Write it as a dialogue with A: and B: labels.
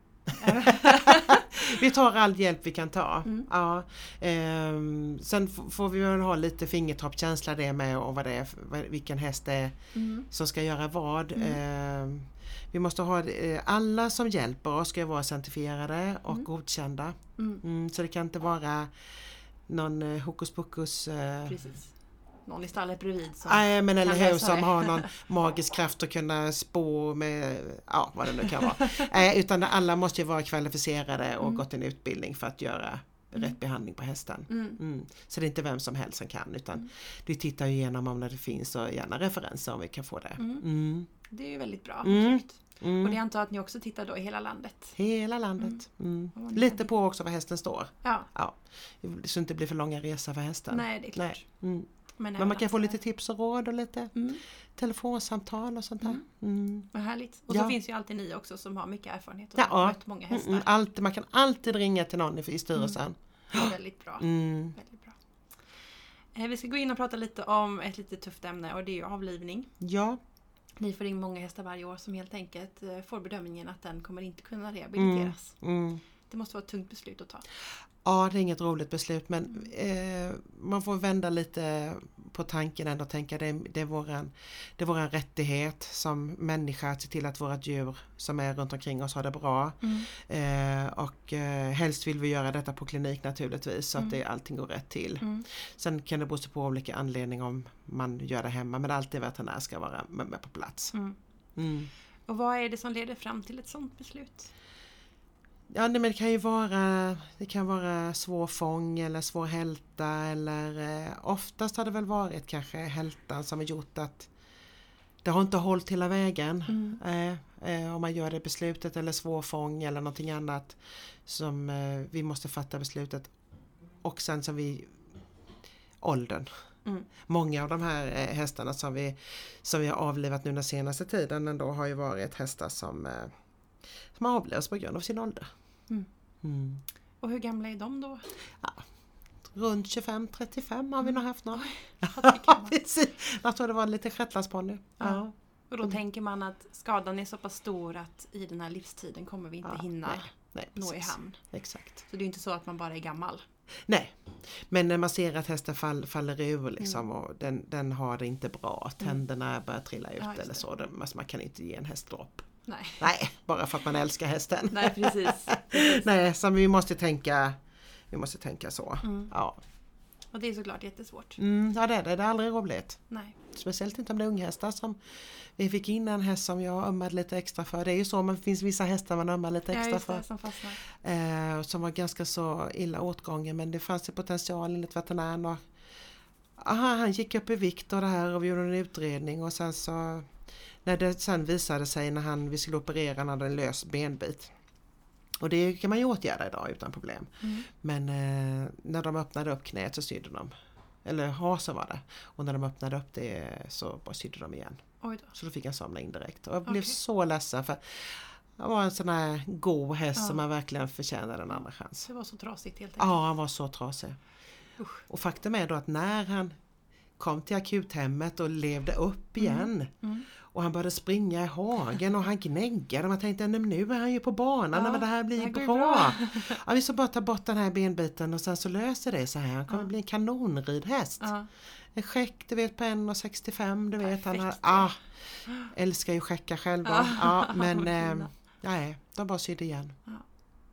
A: Eh,
B: Vi tar all hjälp vi kan ta.
A: Mm.
B: Ja. Ehm, sen f- får vi väl ha lite fingertoppkänsla det med och vad det är, för- vad- vilken häst det är
A: Mm.
B: som ska göra vad. Ehm, vi måste ha, eh, alla som hjälper oss ska ju vara certifierade och godkända.
A: Mm.
B: Mm, så det kan inte vara någon eh, hokus pokus eh,
A: Precis. Någon i stallet bredvid som...
B: Nej men eller
A: Kan
B: hur,
A: lösa
B: som
A: det.
B: har någon magisk kraft att kunna spå med, ja vad det nu kan vara. Eh, utan alla måste ju vara kvalificerade och gått en utbildning för att göra rätt behandling på hästen.
A: Mm.
B: Mm. Så det är inte vem som helst som kan utan vi tittar ju igenom om det finns och gärna referenser om vi kan få det. Mm.
A: Det är ju väldigt bra.
B: Mm.
A: Tryggt.
B: Mm.
A: Och det antar jag att ni också tittar då i hela landet.
B: Hela landet. Mm.
A: Ja, men-
B: Lite på också var hästen står.
A: Ja,
B: Ja. Så det inte blir för långa resor för hästen.
A: nej det är klart.
B: Nej. Mm. Men
A: även
B: man kan få
A: att-
B: lite tips och råd och lite
A: Mm.
B: telefonsamtal och sånt där. Mm.
A: Vad härligt. Och så
B: Ja.
A: finns ju alltid ni också som har mycket erfarenhet och
B: Ja.
A: har mött många hästar.
B: Mm, allt, man kan alltid ringa till någon i i styrelsen.
A: Det är väldigt bra.
B: Mm.
A: Väldigt bra. Eh, Vi ska gå in och prata lite om ett lite tufft ämne och det är ju avlivning.
B: Ja,
A: Ni får in många hästar varje år som helt enkelt eh, får bedömningen att den kommer inte kunna rehabiliteras.
B: mm.
A: Det måste vara ett tungt beslut att ta.
B: ja det är inget roligt beslut men eh, man får vända lite på tanken ändå och tänka det, det, är våran, det är våran rättighet som människa att se till att våra djur som är runt omkring oss har det bra. Eh, och eh, helst vill vi göra detta på klinik naturligtvis så att det, allting går rätt till.
A: Mm.
B: Sen kan det bero på olika anledningar om man gör det hemma men alltid veterinär ska vara med, med på plats.
A: Mm.
B: Mm.
A: Och vad är det som leder fram till ett sådant beslut?
B: Ja nej, men det kan ju vara, det kan vara svår fång eller svår hälta eller eh, oftast har det väl varit kanske hältan som har gjort att det har inte hållit hela vägen. Eh, eh, om man gör det beslutet eller svår fång eller någonting annat som eh, vi måste fatta beslutet och sen som vi åldern.
A: Mm.
B: Många av de här eh, hästarna som vi, som vi har avlivat nu den senaste tiden ändå har ju varit hästar som, eh, som har avlivats på grund av sin ålder.
A: Mm.
B: Mm.
A: Och hur gamla är de då?
B: Runt 25-35
A: Mm.
B: har vi nog haft någon.
A: Att vi kan-
B: Precis. Jag tror det var en liten shetlandsponny. Ja. Mm.
A: Och då tänker man att skadan är så pass stor att i den här livstiden kommer vi inte
B: Ja,
A: hinna
B: Nej,
A: nå i
B: precis.
A: hamn.
B: Exakt.
A: Så det är ju inte så att man bara är gammal.
B: Nej, men när man ser att hästen fall, faller
A: Mm.
B: ur liksom och den, den har det inte bra, tänderna börjar trilla ut
A: Ja, just
B: eller
A: det.
B: så. Det- Alltså man kan inte ge en häst dropp.
A: Nej,
B: Nej, bara för att man älskar hästen.
A: Nej precis.
B: Nej, så vi måste tänka, vi måste tänka så.
A: Mm.
B: Ja.
A: Och det är såklart jättesvårt.
B: Mm, ja, det är det. Det är aldrig roligt.
A: Nej.
B: Speciellt inte om det är unghästar som vi fick in en häst som jag ömmade lite extra för. Det är ju så, men det finns vissa hästar man ömmar lite
A: Ja,
B: extra
A: just
B: för.
A: det, som fastnar.
B: Eh, och som var ganska så illa åtgången men det fanns ju potential enligt veterinären. Och, aha, han gick upp i vikt och det här och vi gjorde en utredning och sen så när det sen visade sig när han, vi skulle operera, han hade en lös benbit. Och det kan man ju åtgärda idag utan problem.
A: Mm.
B: Men eh, när de öppnade upp knät så sydde de. Eller hasen var det. Och när de öppnade upp det så bara sydde de igen.
A: Oj då.
B: Så då fick han somna in direkt. Och jag blev
A: Okej.
B: så ledsen för han var en sån här god häst
A: Ja.
B: som man verkligen förtjänade en andra chans.
A: Så det var så trasigt helt enkelt.
B: Ja, han var så trasig.
A: Usch.
B: Och faktum är då att när han kom till akuthemmet och levde upp igen
A: Mm.
B: och han började springa i hagen och han gneggade och man tänkte "Nej, men nu är han ju på banan,
A: Ja,
B: men det här blir
A: det här går
B: bra.
A: ju bra.
B: Ja, vi ska bara ta bort den här benbiten och sen så löser det sig här. Han kommer
A: Ja.
B: bli en kanonridhäst.
A: Ja.
B: En skäck du vet på 1,65 du vet. Han har,
A: Perfekt.
B: ah, älskar ju skäckar själva.
A: Ja.
B: Ja. men
A: Vad
B: eh,
A: fina.
B: nej, de bara sydde igen.
A: Då har